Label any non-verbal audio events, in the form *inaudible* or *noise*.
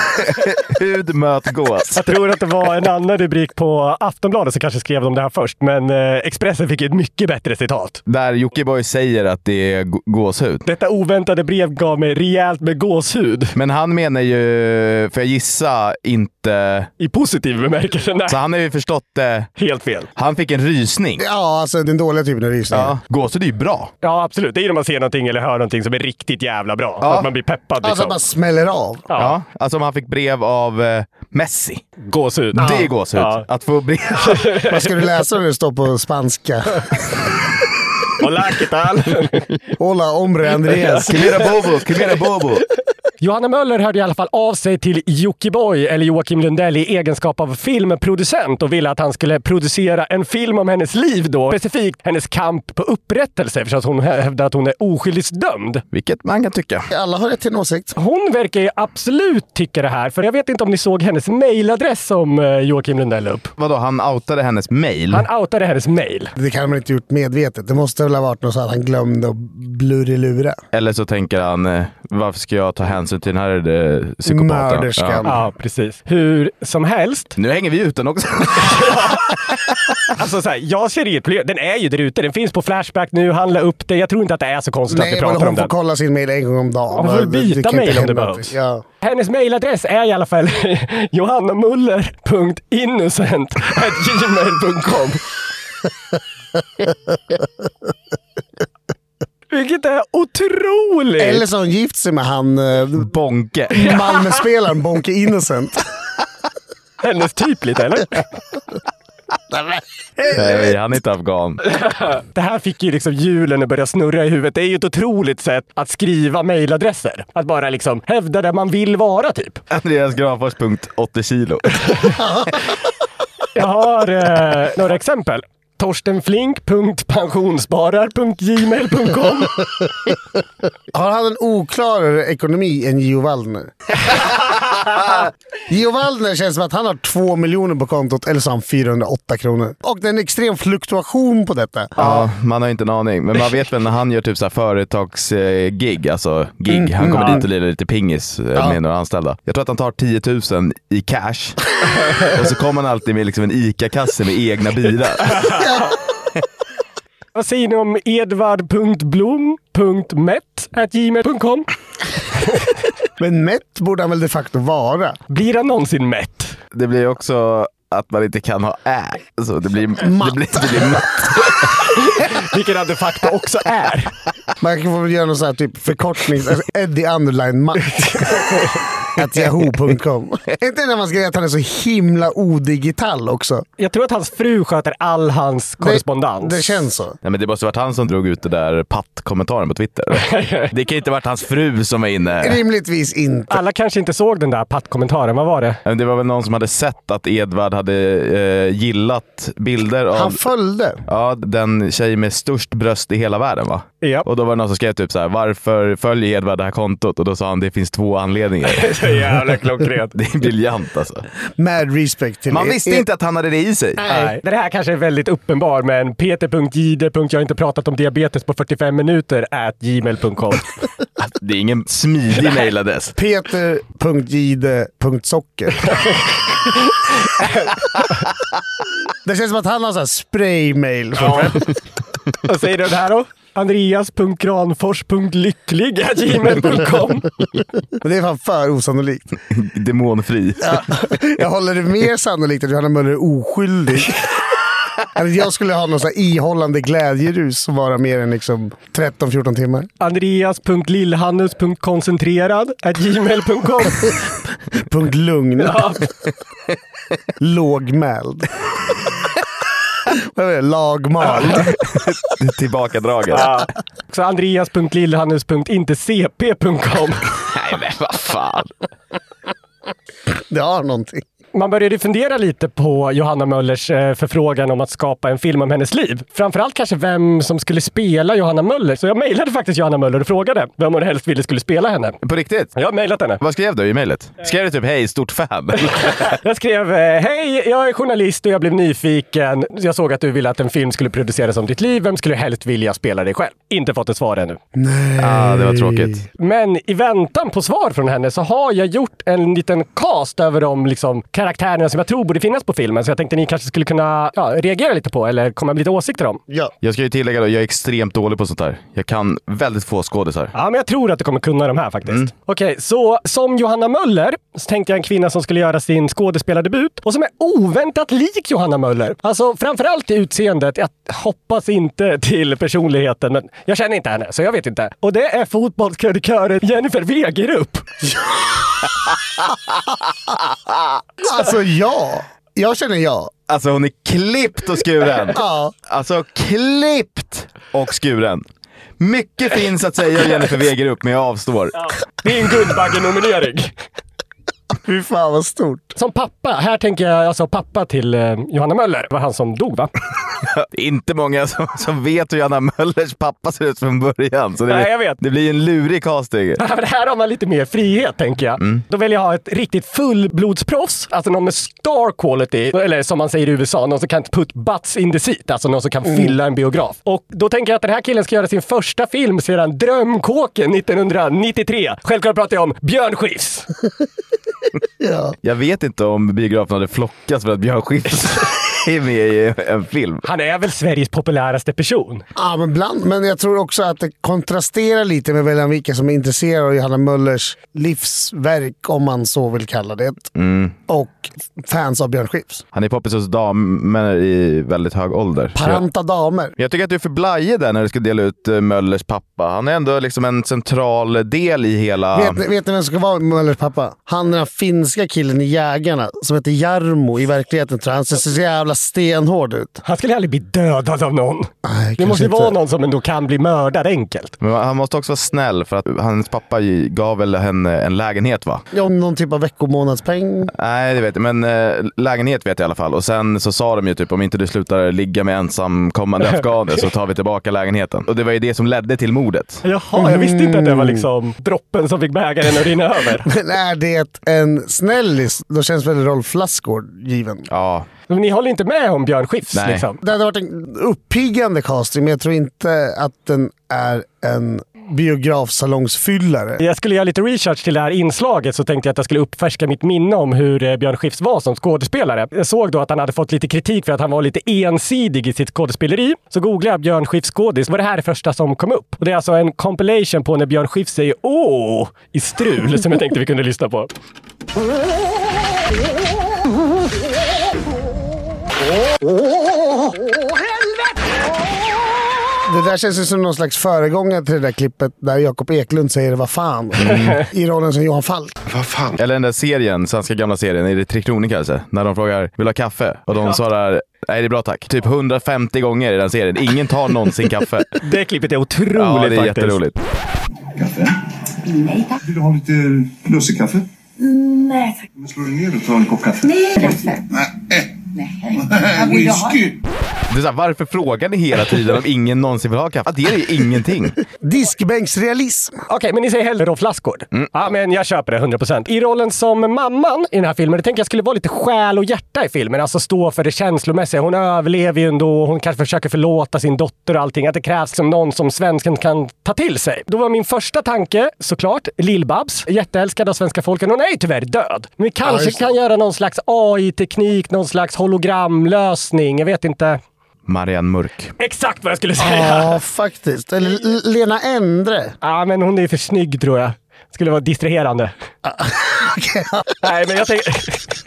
Hud möt gås. Jag tror att det var en annan rubrik på Aftonbladet som kanske skrev om det här först, men eh, Expressen fick ju ett mycket bättre citat. Där Jockiboi säger att det är gå- gåshud. Detta oväntade brev gav mig rejält med gåshud. Men han menar ju, för jag gissa, inte... I positiv bemärkelse. Nej, Så han har ju förstått det. helt fel. Han fick en rysning. Ja, alltså den dåliga typen av rysningar. Ja. Gåshud är ju bra. Ja, absolut. Det är ju när man ser någonting eller hör någonting som är riktigt jävla bra. Att man blir peppad Alltså liksom. bara smäller av. Ja. Ja, alltså om han fick brev av eh, Messi. Gåshud. Det är gåshud. Ja. Att få *laughs* brev. Vad ska du läsa när det står på spanska? Hola, ¿qué *laughs* tal? Hola ombre Andreas. Kimera Bobo, Kimera Bobo. Johanna Möller hörde i alla fall av sig till Jockiboi, eller Joakim Lundell, i egenskap av filmproducent och ville att han skulle producera en film om hennes liv då. Specifikt hennes kamp på upprättelse eftersom att hon hävdar att hon är oskyldigt dömd. Vilket man kan tycka. Alla har rätt till en åsikt. Hon verkar ju absolut tycka det här, för jag vet inte om ni såg hennes mejladress som eh, Joakim Lundell la upp. Vadå, han outade hennes mail? Han outade hennes mejl. Det kan man inte gjort medvetet. Det måste väl ha varit något så att han glömde att blurrilura. Eller så tänker han, eh, varför ska jag ta hänsyn till den här eh, psykopaten? Mörderskan. Ja. Ja, precis. Hur som helst. Nu hänger vi ut den också. *laughs* Alltså så här, jag ser inget problem. Den är ju där ute. Den finns på Flashback nu. Handla upp den. Jag tror inte att det är så konstigt att vi Nej, men pratar hon om får den. kolla sin mail en gång om dagen. Hon får väl Det- det byta kan inte mail om det hända behövs. någonting. Ja. Hennes mejladress är i alla fall *laughs* *laughs* johannamuller.innocent.gmail.com Vilket är otroligt! Eller så har hon gift sig med han eh, Bonke. Malmöspelaren Bonke Innocent. Hennes typ lite, eller? Nej, han är inte afghan. Det här fick ju liksom hjulen att börja snurra i huvudet. Det är ju ett otroligt sätt att skriva mejladresser. Att bara liksom hävda där man vill vara, typ. Andreas Granfors punkt 80 kilo. Jag har eh, några exempel. Torstenflink.pensionssparar.gmail.com Har han en oklarare ekonomi än Gio Waldner? Gio Waldner känns som att han har två miljoner på kontot eller så har han 408 kronor. Och det är en extrem fluktuation på detta. Ja, man har inte en aning. Men man vet väl när han gör typ så här företagsgig, alltså gig. Han kommer dit och lirar lite pingis eh, med några anställda. Jag tror att han tar 10 000 i cash. *laughs* och så kommer han alltid med liksom en ICA-kasse med egna bira. Vad säger ni om edvard.blom.mett.gmail.com? Men mätt borde han väl de facto vara? Blir han någonsin mätt? Det blir också att man inte kan ha ä. Så det blir Det blir, det blir matt. Vilket han de facto också är. Man kan få göra någon sån här typ förkortning. Alltså Eddie Underline *laughs* Matt. Att yahoo.com. Är inte det när man ska att han är så himla odigital också? Jag tror att hans fru sköter all hans korrespondens. Det, det känns så. Nej, men det måste varit han som drog ut det där patt-kommentaren på Twitter. Det kan inte varit hans fru som var inne. Rimligtvis inte. Alla kanske inte såg den där pattkommentaren. Vad var det? Men Det var väl någon som hade sett att Edvard hade eh, gillat bilder av Han följde. ja, den tjej med störst bröst i hela världen. va? Ja. Och då var det någon som skrev typ så här, varför följer Edvard det här kontot? Och då sa han, det finns två *laughs* anledningar. Så jävla klockrent. *laughs* Det är briljant alltså. Mad respect till Man er. E- visste inte att han hade det i sig. Nej. Det här kanske är väldigt uppenbar, men peter.jihde. Jag har inte pratat om diabetes på 45 minuter. At gmail.com. Det är ingen smidig mejladress. *laughs* Peter.gide.socker. det känns som att han har så här spraymail. Vad säger du om det här då? Andreas.granfors.lycklig. At gmail.com. Men det är fan för osannolikt. Demonfri. *laughs* Jag håller det mer sannolikt att Johanna Möller är oskyldig. Än att jag skulle ha någon så här ihållande glädjerus som varar mer än liksom 13-14 timmar. Andreas.lillhannes.koncentrerad. At gmail.com. Punkt lugn. Ja. *laughs* Lågmäld. Vad är det? Lagmald. *laughs* Tillbakadragen. Så andreas.lillhannes.intecp.com. Nej men vad fan. Det har någonting. Man började ju fundera lite på Johanna Möllers eh, förfrågan om att skapa en film om hennes liv. Framförallt kanske vem som skulle spela Johanna Möller. Så jag mejlade faktiskt Johanna Möller och frågade vem hon helst ville skulle spela henne. På riktigt? Jag har mejlat henne. Vad skrev du i mejlet? Skrev du typ hej, stort fan? *laughs* Jag skrev eh, “Hej, jag är journalist och jag blev nyfiken. Jag såg att du ville att en film skulle produceras om ditt liv. Vem skulle helst vilja spela dig själv?” Inte fått ett svar ännu. ah, det var tråkigt. Men i väntan på svar från henne så har jag gjort en liten cast över de liksom, karaktärerna som jag tror borde finnas på filmen. Så jag tänkte ni kanske skulle kunna ja, reagera lite på eller komma med lite åsikter om. Ja. Jag ska ju tillägga då, jag är extremt dålig på sånt här. Jag kan väldigt få skådisar. Ja, men jag tror att du kommer kunna de här faktiskt. Okej, så som Johanna Möller så tänkte jag en kvinna som skulle göra sin skådespelardebut och som är oväntat lik Johanna Möller. Alltså framförallt i utseendet. Jag hoppas inte till personligheten, men jag känner inte henne så jag vet inte. Och det är fotbollskrönikören Jennifer Wegerup. Alltså ja. Jag känner ja. Alltså hon är klippt och *laughs* skuren. Ja. Alltså klippt och skuren. Mycket finns att säga om Jennifer Wegerup, men jag avstår. Det är en Guldbaggenominering. Fy fan vad stort. Som pappa, här tänker jag alltså pappa till eh, Johanna Möller. Det var han som dog va? Det är inte många som, som vet hur Johanna Möllers pappa ser ut från början. Så det, Nej, jag vet. det blir en lurig casting. *laughs* Ja, men här har man lite mer frihet, tänker jag. Mm. Då vill jag ha ett riktigt fullblodsproffs, alltså någon med star quality, eller som man säger i USA, någon som kan put butts in the seat, alltså någon som Mm. kan fylla en biograf. Och då tänker jag att den här killen ska göra sin första film sedan Drömkåken 1993. Självklart pratar jag om Björn Skifs. Ja. Jag vet inte om biografen hade flockats för att Björn Skifs *laughs* är med i en film. Han är väl Sveriges populäraste person? Ja, men bland. Men jag tror också att det kontrasterar lite med William Wicke som är intresserad av Johanna Möllers livsverk, om man så vill kalla det. Mm. Och fans av Björn Skifs. Han är poppis hos damer i väldigt hög ålder. Paranta damer. Jag tycker att du är för blajig där när du ska dela ut eh, Möllers pappa. Han är ändå liksom en central del i hela... Vet, ni, vet ni vem som ska vara Möllers pappa? Han den här finska killen i Jägarna som heter Jarmo i verkligheten tror jag. Han ser så jävla stenhård ut. Han skulle aldrig bli dödad av någon. Nej, Det kanske måste ju vara inte. någon som ändå kan bli mördad enkelt. Men han måste också vara snäll för att hans pappa ju gav väl henne en lägenhet va? Ja, om någon typ av veckomånadspeng. Nej, det vet jag. Men eh, lägenhet vet jag i alla fall. Och sen så sa de ju typ om inte du slutar ligga med ensamkommande afghaner så tar vi tillbaka lägenheten. Och det var ju det som ledde till mordet. Jaha, jag visste inte att det var Mm. liksom droppen som fick bägaren att rinna över. Men är det en snällis, då känns väl Rolf Lassgård given. Ja, Men ni håller inte med om Björn Skifs Nej. liksom? Det hade varit en uppiggande casting, men jag tror inte att den är en biografsalongsfyllare. Jag skulle göra lite research till det här inslaget så tänkte jag att jag skulle uppfärska mitt minne om hur eh, Björn Skifs var som skådespelare. Jag såg då att han hade fått lite kritik för att han var lite ensidig i sitt skådespeleri. Så googlade jag Björn Skifs skådis. Var det här det första som kom upp? Och det är alltså en compilation på när Björn Skifs säger åh i strul som jag tänkte vi kunde lyssna på. Det där känns ju som någon slags föregångare till det där klippet där Jakob Eklund säger vad fan i rollen som Johan Falk. eller den där serien, svenska gamla serien, är det Tre Kronor kanske? När de frågar “Vill du ha kaffe?” och de svarar “Nej, det är bra tack”. Typ 150 gånger i den serien. Ingen tar någonsin kaffe. Det klippet är otroligt ja, det är faktiskt. jätteroligt. Nej tack. Vill du ha lite lussekaffe? Nej tack. Men slår du ner och tar en kopp kaffe? Nej, kaffe. Nej. Vad vill du ha? *laughs* Whisky! Det är så här, varför frågar ni hela tiden om ingen någonsin vill ha kaffe? Att det är ju ingenting. Diskbänksrealism. Okej, men ni säger hellre Rolf Lassgård? Ja, men jag köper det 100%. I rollen som mamman i den här filmen, det tänker jag skulle vara lite själ och hjärta i filmen. Alltså stå för det känslomässiga. Hon överlever ju ändå. Hon kanske försöker förlåta sin dotter och allting. Att det krävs som någon som svensken kan ta till sig. Då var min första tanke såklart Lill-Babs. Jätteälskad av svenska folket. Hon är ju tyvärr död. Men vi kanske just det. kan göra någon slags AI-teknik, någon slags hologramlösning. Jag vet inte Ah. Marianne Mörk. exakt vad jag skulle säga. Ja, faktiskt. Eller L- Lena Endre. Ja, men hon är ju för snygg tror jag. Skulle vara distraherande. Nej, men jag tänker...